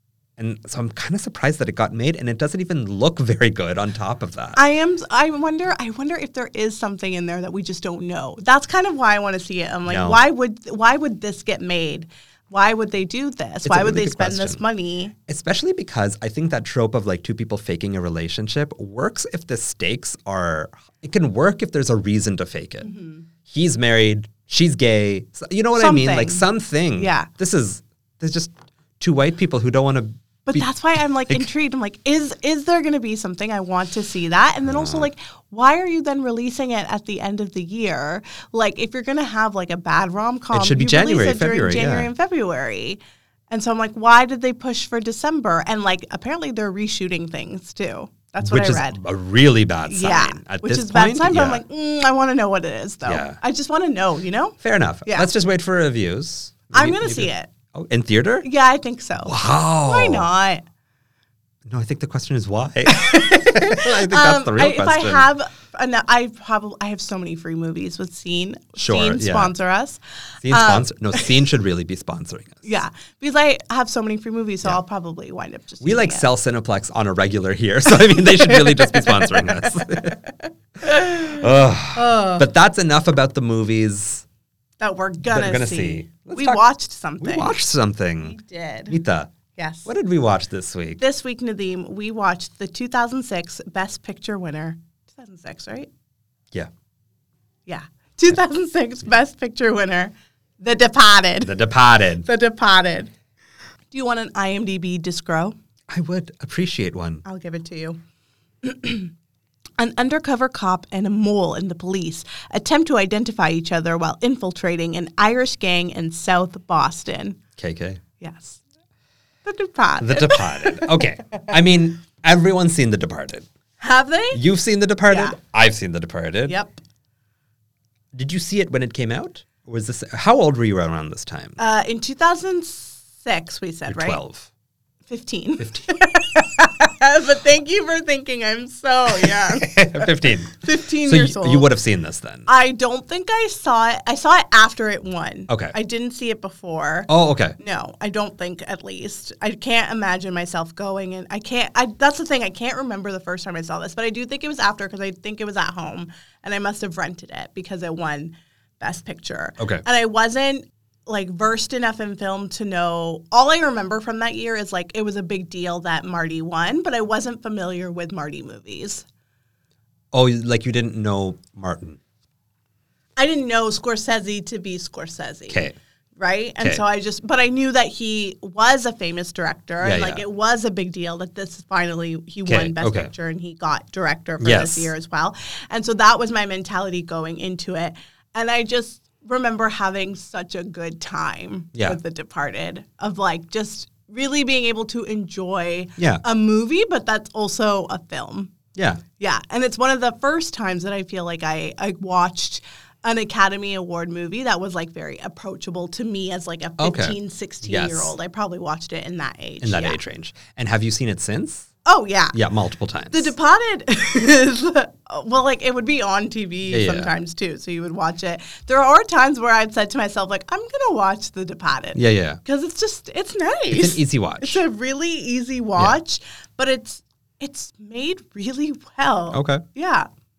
And so I'm kind of surprised that it got made, and it doesn't even look very good on top of that. I am. I wonder. I wonder if there is something in there that we just don't know. That's kind of why I want to see it. I'm like, No. why would why would this get made? Why would they do this? why a would really they good spend this question. money? Especially because I think that trope of like two people faking a relationship works if the stakes are, it can work if there's a reason to fake it. Mm-hmm. He's married, she's gay. so- you know what I mean? Like something. Yeah. This is, there's just two white people who don't want to. But that's why I'm like intrigued. I'm like, is is there going to be something I want to see that? And then also like, why are you then releasing it at the end of the year? Like, if you're going to have like a bad rom com, It should be January, February, yeah. January and February. And so I'm like, why did they push for December? And like, apparently they're reshooting things too. That's what which I read. is a really bad sign. Yeah, At which this is bad point, sign. But I'm yeah. like, mm, I want to know what it is, though. Yeah. I just want to know, you know? fair enough. Yeah. Let's just wait for reviews. I'm Maybe- gonna maybe- see it. Oh, in theater? Yeah, I think so. How? Why not? No, I think the question is why. I think that's the Um, real I, if I question. have, an, I probably I have so many free movies with Scene. Sure, Scene yeah. sponsor us. Scene sponsor? No, Scene should really be sponsoring us. um, Yeah, because I have so many free movies, so I'll probably wind up just. We using like it. sell Cineplex on a regular here, so I mean they should really just be sponsoring us. Ugh. Oh. But that's enough about the movies. that we're gonna, gonna see. see. Let's We talk- watched We something. watched We something. did. Nita, Yes. what did we watch this week? This week, Nadim, we watched the 2006 Best Picture winner. 2006, right? Yeah, Yeah. 2006 Best Picture winner, The Departed. The Departed. The Departed. Do you want an IMDb discro? I would appreciate one. I'll give it to you. An undercover cop and a mole in the police attempt to identify each other while infiltrating an Irish gang in South Boston. KK. Yes. The Departed. The Departed. Okay. I mean, everyone's seen The Departed. Have they? You've seen The Departed. Yeah. I've seen The Departed. Yep. Did you see it when it came out? Or was this how old were you around this time? Uh, in 2006, we said, right? Twelve. 15. 15. but thank you for thinking I'm so young. 15. 15 So years you, old. you would have seen this then. I don't think I saw it. I saw it after it won. Okay. I didn't see it before. Oh, okay. No, I don't think at least. I can't imagine myself going and I can't I that's the thing I can't remember the first time I saw this, but I do think it was after cuz I think it was at home and I must have rented it because it won best picture. Okay. And I wasn't like versed enough in film to know all I remember from that year is like it was a big deal that Marty won, but I wasn't familiar with Marty movies. Oh, you- like you didn't know Martin. I didn't know Scorsese to be Scorsese. Okay. right? And Okay. so I just, but I knew that he was a famous director, Yeah, and like yeah. it was a big deal that this finally he Okay, won Best okay. Picture and he got director for Yes. this year as well. And so that was my mentality going into it, and I just remember having such a good time Yeah. with The Departed, of like just really being able to enjoy Yeah. a movie, but that's also a film. Yeah. Yeah, and it's one of the first times that I feel like I, I watched an Academy Award movie that was like very approachable to me as like a 15, Okay. 16 Yes. year old. I probably watched it in that age. In that yeah. age range. And have you seen it since? Oh yeah. Yeah, multiple times. The Departed is well, like it would be on TV Yeah, yeah. sometimes too, so you would watch it. There are times where I've said to myself, like, I'm gonna watch The Departed yeah, yeah. because it's just it's nice. It's an easy watch. It's a really easy watch, but it's it's made really well. Okay. Yeah.